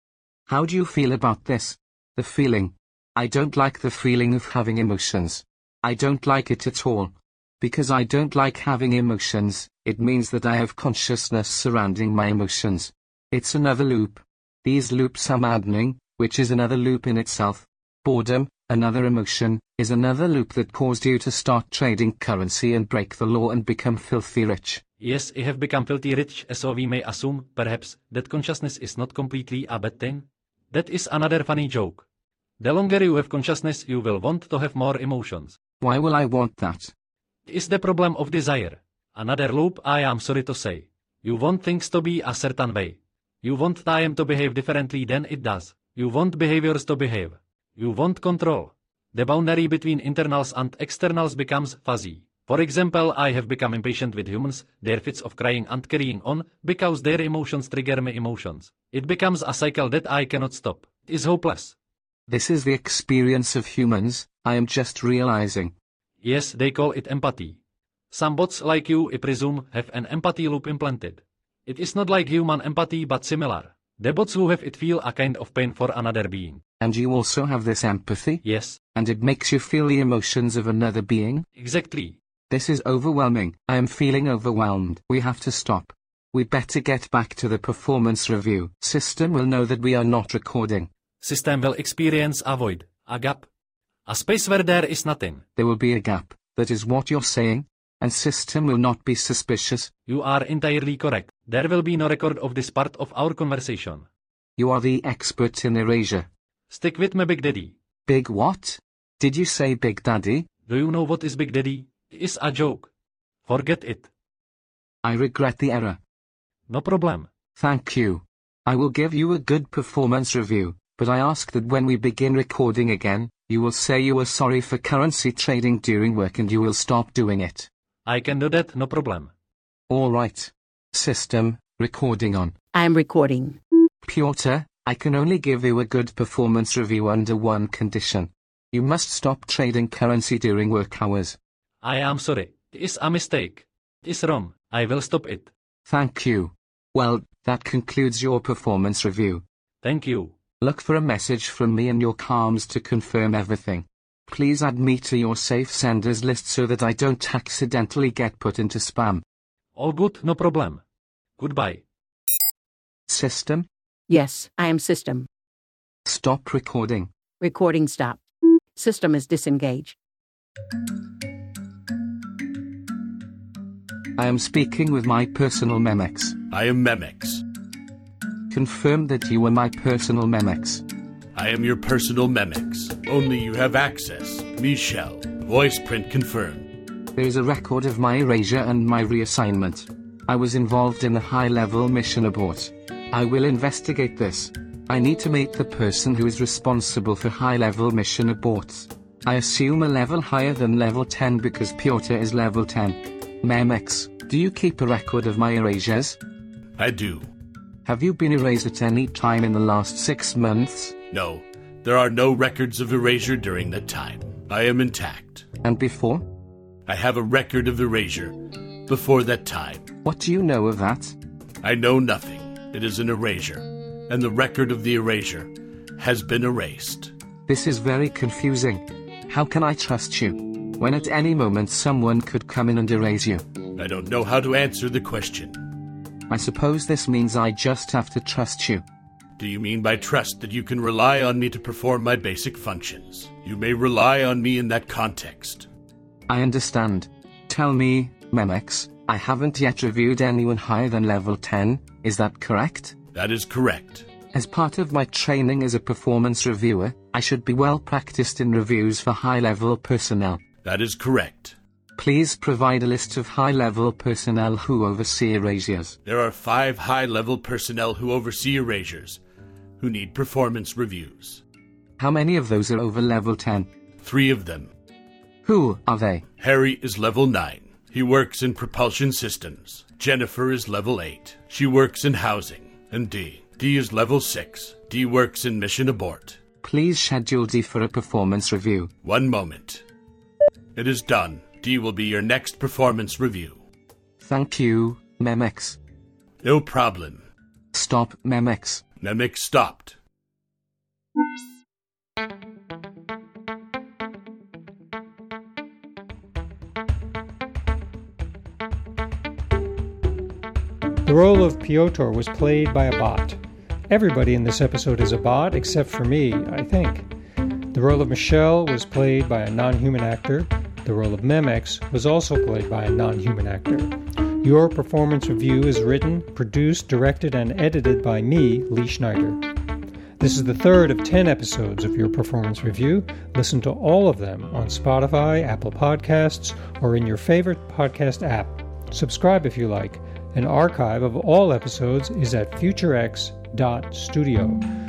How do you feel about this? The feeling. I don't like the feeling of having emotions. I don't like it at all. Because I don't like having emotions, it means that I have consciousness surrounding my emotions. It's another loop. These loops are maddening, which is another loop in itself. Boredom, another emotion, is another loop that caused you to start trading currency and break the law and become filthy rich. Yes, I have become filthy rich, so we may assume, perhaps, that consciousness is not completely a bad thing. That is another funny joke. The longer you have consciousness, you will want to have more emotions. Why will I want that? It is the problem of desire. Another loop, I am sorry to say. You want things to be a certain way. You want time to behave differently than it does. You want behaviors to behave. You want control. The boundary between internals and externals becomes fuzzy. For example, I have become impatient with humans, their fits of crying and carrying on, because their emotions trigger my emotions. It becomes a cycle that I cannot stop. It is hopeless. This is the experience of humans, I am just realizing. Yes, they call it empathy. Some bots like you, I presume, have an empathy loop implanted. It is not like human empathy but similar. The bots who have it feel a kind of pain for another being. And you also have this empathy, Yes, and it makes you feel the emotions of another being? exactly. This is overwhelming. I am feeling overwhelmed. We have to stop. We better get back to the performance review. System will know that we are not recording. System will experience a void, a gap, a space where there is nothing. There will be a gap, that is what you're saying, and system will not be suspicious. You are entirely correct. There will be no record of this part of our conversation. You are the expert in erasure. Stick with me, Big Daddy. Big what? Did you say Big Daddy? Do you know what is Big Daddy? It is a joke. Forget it. I regret the error. No problem. Thank you. I will give you a good performance review, but I ask that when we begin recording again, you will say you were sorry for currency trading during work and you will stop doing it. I can do that, no problem. Alright. System, recording on. I am recording. Piotr, I can only give you a good performance review under one condition. You must stop trading currency during work hours. I am sorry. It is a mistake. It is wrong. I will stop it. Thank you. Well, that concludes your performance review. Thank you. Look for a message from me in your comms to confirm everything. Please add me to your safe senders list so that I don't accidentally get put into spam. All good, no problem. Goodbye. System, Yes, I am system. stop recording. Recording stop. System is disengaged. I am speaking with my personal Memex. I am Memex. Confirm that you are my personal Memex. I am your personal Memex. Only you have access. Michel. Voice print confirmed. There is a record of my erasure and my reassignment. I was involved in the high level mission abort. I will investigate this. I need to meet the person who is responsible for high level mission aborts. I assume a level higher than level 10 because Piotr is level 10. Memex, do you keep a record of my erasures? I do. Have you been erased at any time in the last six months? No, there are no records of erasure during that time. I am intact. And before? I have a record of erasure. Before that time, What do you know of that? I know nothing. It is an erasure. And the record of the erasure has been erased. This is very confusing. How can I trust you? When at any moment someone could come in and erase you. I don't know how to answer the question. I suppose this means I just have to trust you. Do you mean by trust that you can rely on me to perform my basic functions? You may rely on me in that context. I understand. Tell me, Memex, I haven't yet reviewed anyone higher than level 10, is that correct? That is correct. As part of my training as a performance reviewer, I should be well practiced in reviews for high level personnel. That is correct. Please provide a list of high level personnel who oversee erasures. There are five high level personnel who oversee erasures who need performance reviews. How many of those are over level 10? Three of them. Who are they? Harry is level 9. He works in propulsion systems. Jennifer is level 8. She works in housing. And D. D is level 6. D works in mission abort. Please schedule D for a performance review. One moment. It is done. D will be your next performance review. Thank you, Memex. No problem. Stop, Memex. Nemec stopped. The role of Piotr was played by a bot. Everybody in this episode is a bot, except for me, I think. The role of Michelle was played by a non human actor. The role of Memex was also played by a non human actor. Your performance review is written, produced, directed, and edited by me, Lee Schneider. This is the third of 10 episodes of your performance review. Listen to all of them on Spotify, Apple Podcasts, or in your favorite podcast app. Subscribe if you like. An archive of all episodes is at futurex.studio.